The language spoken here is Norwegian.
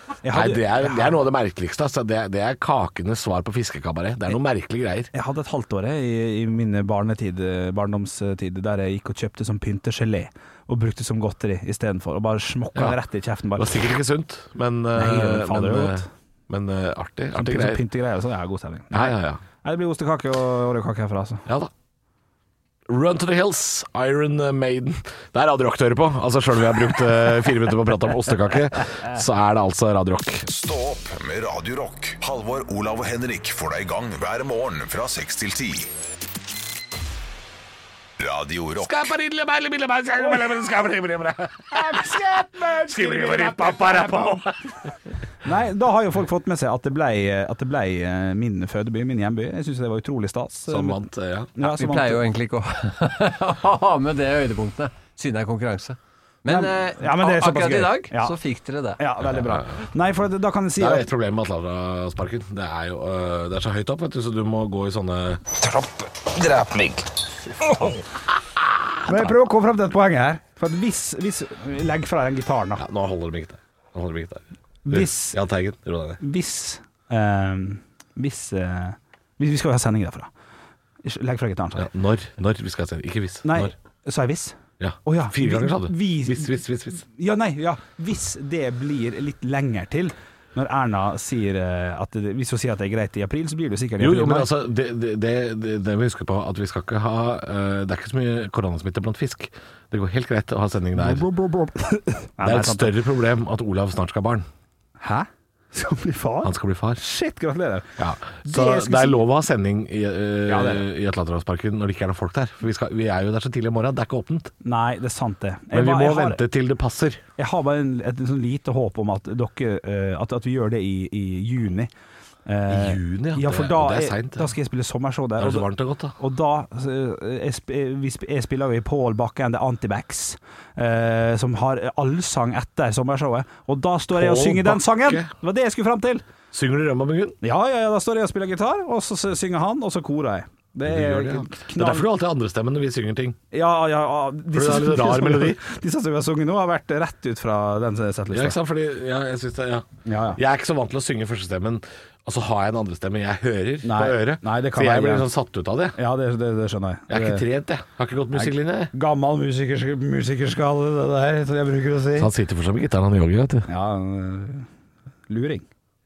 Jeg Nei, hadde- det, er, det er noe av det merkeligste. Altså. Det, er- det er kakenes svar på fiskekabaret. Det er noen merkelige greier. Jeg hadde et halvt år jeg, i, i mine barnetid, eh, barndomstid der jeg gikk og kjøpte som pyntegelé og brukte som godteri istedenfor. Og bare smokka Ja. det rett i kjeften. Bare. Det var sikkert ikke sunt, men, eh, Nei, men faen, det er jo men, eh, godt. men eh, artig. Som artig py- som greier. pyntegreier og sånn. Ja, god stemning. Ja, ja, ja. Nei, det blir ostekake og oreokake herfra, altså. Ja da. Run to the Hills, Iron Maiden. Det er Radio Rock du hører på. Altså Sjøl om vi har brukt eh, fire minutter på å prate om ostekake, så er det altså Radio Rock. Stå opp med Radio Rock. Halvor, Olav og Henrik får deg i gang hver morgen fra 6 til 10. Radio Rock. Nei, da har jo folk fått med seg at det ble, at det ble eh, min fødeby, min hjemby. Jeg syns det var utrolig stas. eh, Som vant, eh, ja. Vi som vant. pleier jo egentlig ikke å ha med det høydepunktet, siden det er konkurranse. Men, Men- eh, ja, men det er såpass akkurat i gøy. dag Ja. så fikk dere det. Ja, veldig bra. Nei, for da kan jeg si Det er at et problem med Atlanterhavsparken. Det er jo eh, det er så høyt opp, vet du, så du må gå i sånne Trapper. Drep meg. Men jeg prøver å komme frem til et poeng her. For at hvis, hvis Legg fra den gitaren, da. nå holder det meg ikke der. Nå holder det meg ikke der. Du, Hvis- Jahn Teigen, ro deg ned. Hvis eh, Hvis eh, Vi vi skal jo ha sending derfra. Ikke- Legg fra gitaren. sa jeg. Ja, når? Når vi skal se Ikke hvis. Nei, Når. sa jeg hvis? Ja. Å ja, Fire vi- ganger sa du. vi- Hvis, hvis, hvis. hvis. Ja, nei, ja. Hvis det blir litt lenger til når Erna sier eh, at det, Hvis hun sier at det er greit i april, så blir det jo sikkert i Jo, april. jo, men mai. altså, det, det, det, det må vi huske på at vi skal ikke ha eh, Det er ikke så mye koronasmitte blant fisk. Det går helt greit å ha sending der. Blub, blub, blub, blub. Nei, Det nei, er et sant. større problem at Olav snart skal ha barn. Hæ? Skal bli far? Han skal bli far. Shit, gratulerer. Ja. Det Så jeg det, skulle er si- lov å ha sending i, eh, Ja, det i Atlanterhavsparken når det ikke er noen folk der. For vi, skal, vi er jo der så tidlig i morgen, det er ikke åpent. Nei, det er sant, det. Jeg Men vi ba- må jeg har- vente til det passer. Jeg har bare en, et sånn lite håp om at, dere, eh, at, at vi gjør det i, i juni. Eh, I juni, ja. ja. For Det- da, det er er- sent, ja. da skal jeg spille sommershow der. Da er det og så varmt og godt, da. Og da eh, jeg, sp- eh, vi sp- jeg spiller jo i Pål Bakke and The Antibacs, eh, som har allsang etter sommershowet. Og da står jeg og Paul synger den Bakke. sangen! Det var det jeg skulle fram til. Synger du Rømmabungen? Ja, ja, ja, da står jeg og spiller gitar, og så s- synger han, og så korer jeg. Det Du er gjør det, ja. Det er knall... derfor du alltid har andrestemmen når vi synger ting. Ja, ja, ja. For det er litt rar melodi. Disse som vi har sunget nå, har vært rett ut fra den Ja, ikke settlista. sant? Fordi, ja, jeg, synes det, ja. jeg er ikke så vant til å synge førstestemmen, og så har jeg en andrestemme jeg hører Nei. på øret. Nei, det kan så jeg være blir greit. sånn satt ut av det. Ja, det, det, det skjønner jeg. Jeg er ikke trent, jeg. Har ikke gått musikklinje. jeg. Gammel musikers, musikerskalle, det der, som jeg bruker å si. Så han sitter fortsatt med gitaren han jogger, vet du. Ja, han, øh, luring.